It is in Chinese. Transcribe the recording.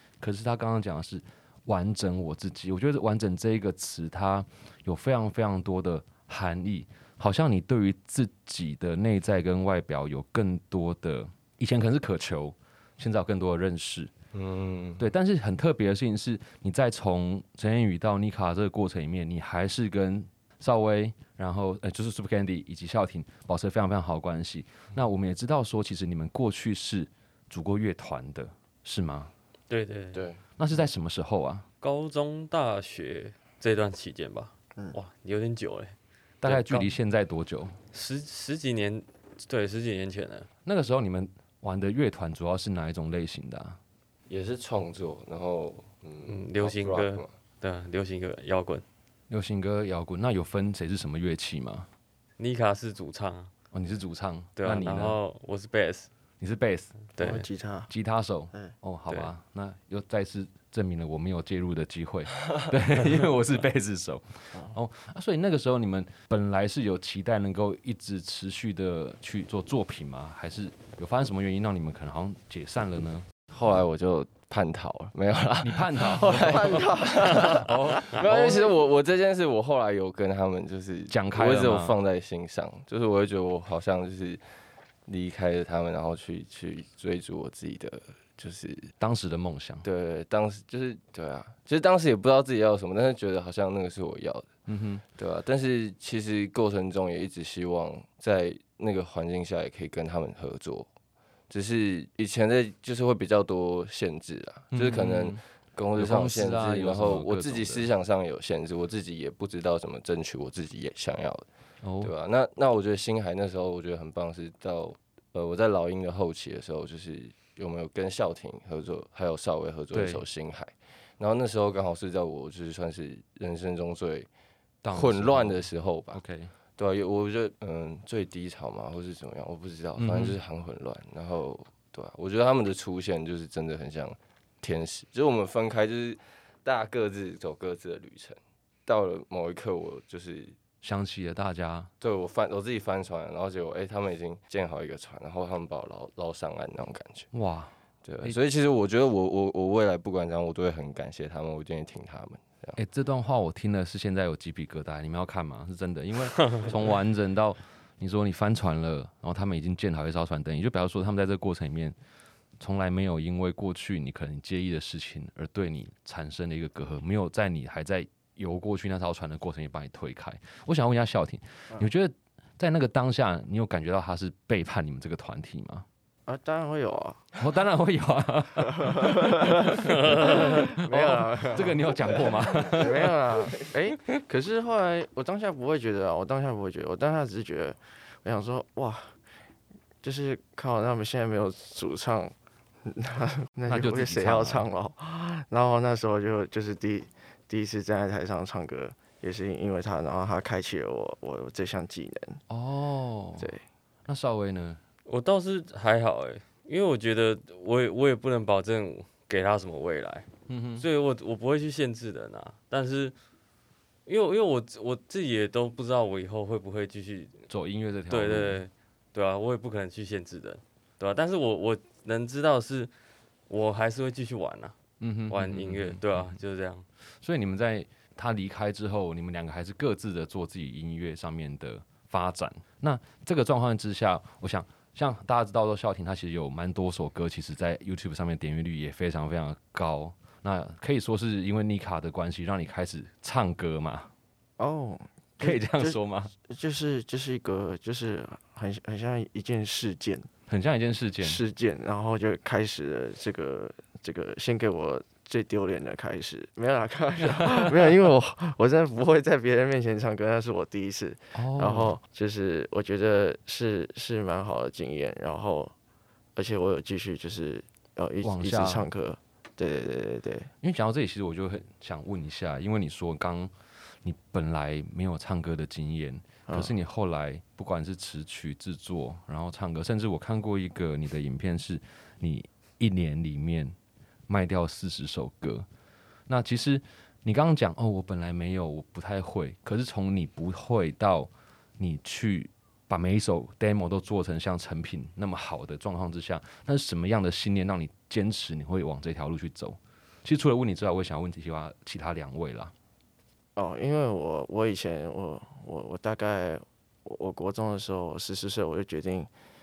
可是她刚刚讲的是完整我自己。我觉得“完整”这一个词，它有非常非常多的含义，好像你对于自己的内在跟外表有更多的，以前可能是渴求，现在有更多的认识。嗯，对，但是很特别的事情是，你在从陈彦宇到妮卡这个过程里面，你还是跟邵薇，然后呃就是 Super Candy 以及孝廷保持非常非常好的关系。那我们也知道说，其实你们过去是组过乐团的，是吗？对对对，对，那是在什么时候啊？高中、大学这段期间吧，哇，有点久哎，大概距对离现在多久？十十几年，对，十几年前了。那个时候你们玩的乐团主要是哪一种类型的、啊？也是创作，然后嗯嗯，流行 pop 歌 rock 嘛对啊，流行歌摇滚，流行歌、摇滚，那有分谁是什么乐器吗？妮卡是主唱啊，哦，你是主唱，对啊那，你然呢？后我是 bass，你是 bass，对然哦后，吉他，吉他手嗯。哦，好对吧，那又再次证明了我没有介入的机 会。对，因为我是贝斯手。哦、啊所以那个时候你们本来是有期待能够一直持续的去做作品吗？还是有发生什么原因让你们可能好像解散了呢？啊后来我就叛逃了，没有啦，你叛 逃没有。因为其实我我这件事，我后来有跟他们就是哦讲开了我吗一直有放在心上，就是我会觉得我好像就是离开了他们，然后去去追逐我自己的，就是当时的梦想。对，当时就是对啊，其实当时也不知道自己要什么，但是觉得好像那个是我要的，嗯哼，对啊。但是其实过程中也一直希望在那个环境下也可以跟他们合作，只是以前在就是会比较多限制啊，就是可能嗯工作上有限制，有公司啊有然什么后各种我的自己思想上也有限制，我自己也不知道怎么争取我自己也想要的，哦对，吧、那那我觉得星海那时候我觉得很棒，是到呃我在老鹰的后期的时候，就是有没有跟孝廷合作，还有邵伟合作一对首星海，然后那时候刚好是在我就是算是人生中最当时混乱的时候吧，哦 OK，对啊，有我觉得嗯最低潮嘛，或是怎么样，我不知道，嗯反正就是很混乱。然后对啊，我觉得他们的出现就是真的很像天使，就是我们分开就是大家各自走各自的旅程，到了某一刻我就是。想起了大家。对我翻我自己翻船，然后结果哎、他们已经建好一个船，然后他们把我捞捞上岸那种感觉。哇，对啊，哎所以其实我觉得我我我未来不管怎样，我都会很感谢他们，我一定会挺他们。哎、这段话我听了是现在有鸡皮疙瘩，你们要看吗？是真的，因为从完整到你说你翻船了，然后他们已经建好一艘船，等于就比方说他们在这个过程里面，从来没有因为过去你可能介意的事情而对你产生了一个隔阂，没有在你还在游过去那艘船的过程也把你推开。我想问一下孝廷，你觉得在那个当下，你有感觉到他是背叛你们这个团体吗？啊，当然会有 啊，我、当然会有啊， 哦没有啊，这个你有讲 过吗？没有啦。哎、可是后来我当下不会觉得啊，我当下不会觉得，我当下只是觉得，我想说哇，就是靠他们现在没有主唱，那那那就就自己会谁唱要啊唱了？然后那时候就就是第第一次站在台上唱歌，也是因为他，然后他开启了我我这项技能。哦，对，那邵薇呢？ 我倒是还好哎、因为我觉得我也我也不能保证给他什么未来，嗯所以我我不会去限制人啊。但是因为因为我我自己也都不知道我以后会不会继续，哼，走音乐这条路，对对对，对啊，我也不可能去限制人，对啊，但是我我能知道的是，我还是会继续玩啊，嗯哼，嗯哼玩音乐，对啊，就是这样。所以你们在他离开之后，你们两个还是各自的做自己音乐上面的发展。那这个状况之下，我想像大家知道说，孝廷他其实有蛮多首歌，其实在 YouTube 上面点阅率也非常非常的高。那可以说是因为妮卡的关系，让你开始唱歌嘛？哦，可以这样就说吗？就是就是一个就是很很像一件事件很像一件事件，事件，然后就开始了这个这个先给我最丢脸的开始，没有啦，开玩 笑，没有，因为我我真的不会在别人面前唱歌，那是我第一次，哦然后就是我觉得是是蛮好的经验，然后而且我有继续就是呃一直往一直下唱歌，对对对对对，因为讲到这里，其实我就很想问一下，因为你说刚你本来没有唱歌的经验，可是你后来不管是词曲制作，然后唱歌，甚至我看过一个你的影片，是你一年里面卖掉四十首歌。那其实你刚刚讲哦，我本来没有，我不太会，可是从你不会到你去把每一首 demo 都做成像成品那么好的状况之下，那是什么样的信念让你坚持你会往这条路去走？其实除了问你之外，我也想问其他其他两位啦。哦，因为我我以前我我我大概我我国中的时候，十四岁我就决定，